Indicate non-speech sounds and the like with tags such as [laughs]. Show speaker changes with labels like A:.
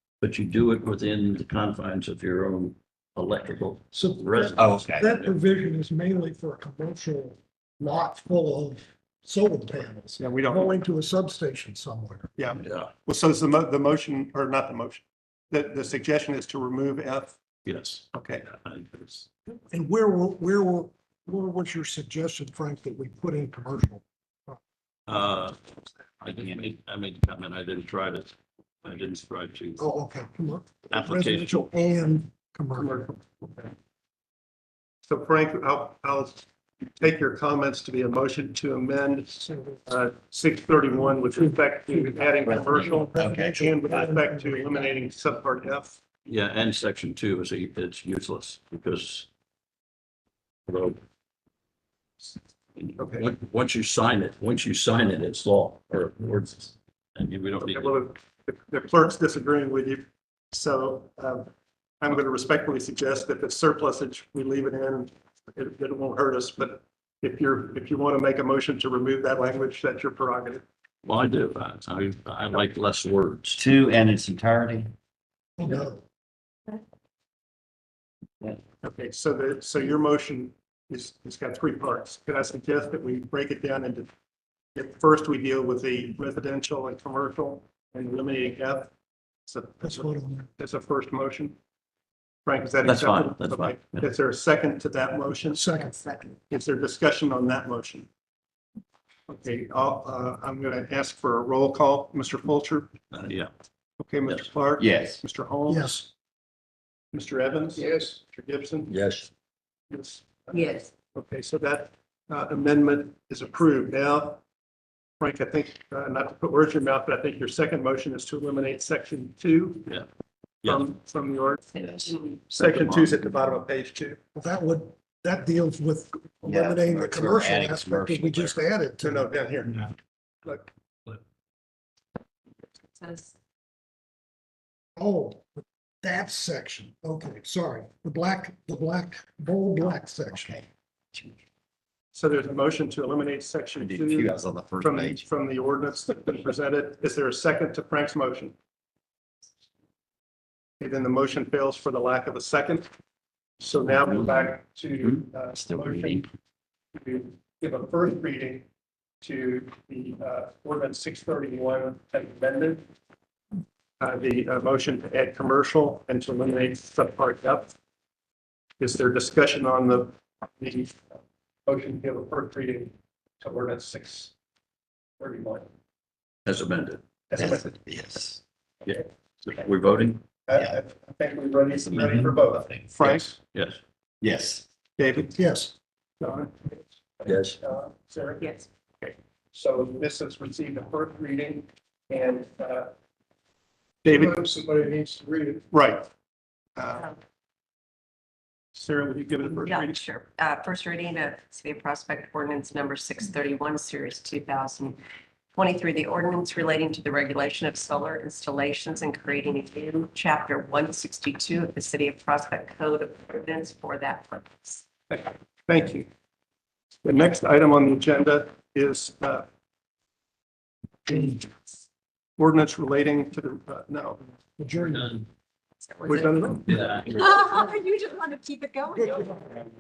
A: But you do it within the confines of your own electrical
B: So that-
A: residence.
C: Oh, okay.
B: that provision is mainly for a commercial lot full of solar panels
D: Yeah, we don't,
B: going to a substation somewhere.
D: yeah.
A: Yeah,
D: Well, so is the mo- the motion, or not the motion, the, the suggestion is to remove F?
A: yes.
D: Okay,
A: Yeah, I think it's-
B: And where, were- where, were- where was your suggestion, Frank, that we put in commercial?
A: Uh, I didn't, I made the comment, I didn't try to, I didn't try to.
B: Oh, okay, come on.
A: Application,
B: Residential and commercial.
D: so Frank, I'll, I'll take your comments to be a motion to amend uh, six thirty-one with respect to adding commercial
C: Okay.
D: and with respect to eliminating subpart F.
A: yeah, and section two is, a- it's useless because. although-
D: Okay.
A: Once- Once you sign it, once you sign it, it's law or words. And we don't need.
D: Okay, well, the- the clerk's disagreeing with you, so um, I'm going to respectfully suggest that the surplusage, we leave it in. It, it won't hurt us, but if you're, if you want to make a motion to remove that language, that's your prerogative.
A: Well, I do. I, I- I like less words.
C: Two and its entirety.
B: Oh, No,
D: Okay, so the, so your motion is, it's got three parts. Could I suggest that we break it down into, if first we deal with the residential and commercial and eliminating F? So
B: that's what I'm.
D: that's a first motion. Frank, is that
A: That's fine,
D: acceptable?
A: that's fine,
D: Okay.
A: yeah.
D: Is there a second to that motion?
B: Second,
D: Is there discussion on that motion? Okay, I'll, uh, I'm going to ask for a roll call. Mr. Fulcher?
A: Uh, Yeah.
D: Okay,
A: Yes.
D: Mr. Clark?
C: Yes.
D: Mr. Holmes?
B: yes,
D: Mr. Evans? Yes. Mr. Gibson?
A: Yes.
D: Yes.
E: Yes,
D: Okay, so that uh, amendment is approved. Now, Frank, I think, uh, not to put words in your mouth, but I think your second motion is to eliminate section two.
A: Yeah.
D: From, from your,
C: Yes.
D: section two is at the bottom of page two.
B: Well, that would, that deals with
C: Yeah, we're-
B: eliminating the
C: we're
B: commercial
C: adding
B: aspect that
C: commercial
B: we just added
D: No,
B: to.
D: no, down here. Look,
E: says,
B: Oh, that section, okay, sorry, the black, the black, bold black section.
C: Okay.
D: so there's a motion to eliminate section
C: I did
D: two.
C: two. I was on the first
D: from, the
C: page.
D: from the ordinance that's been presented. Is there a second to Frank's motion? Okay, Then the motion fails for the lack of a second. So now we're back to uh,
C: Still
D: motion
C: reading.
D: to give a first reading to the uh, ordinance six thirty-one amended. Uh, The uh, motion to add commercial and to eliminate subpart F. Is there discussion on the, the motion to give a first reading to ordinance six thirty-one?
A: As amended.
D: I
C: Yes.
A: We're voting?
D: I think we're ready, ready for both. Frank,
C: Yes.
A: Yes.
C: Yes.
D: David,
B: Yes,
D: John,
A: Yes.
D: uh, Sarah.
E: yes,
D: So this has received a first reading and, uh. David. Somebody needs to read it. Right. Uh,
E: Um,
D: Sarah, would you give it a first
E: yeah,
D: reading?
E: sure. Uh, first reading of City of Prospect Ordinance Number six thirty-one, Series two thousand twenty-three, the ordinance relating to the regulation of solar installations and creating a new chapter one sixty-two of the City of Prospect Code of Ordinance for that purpose.
D: Thank you. The next item on the agenda is, uh, the ordinance relating to the, uh, no,
B: adjourned.
E: So was
D: we've
E: it-
D: done it.
A: Yeah.
E: [laughs] You just want to keep it going. don't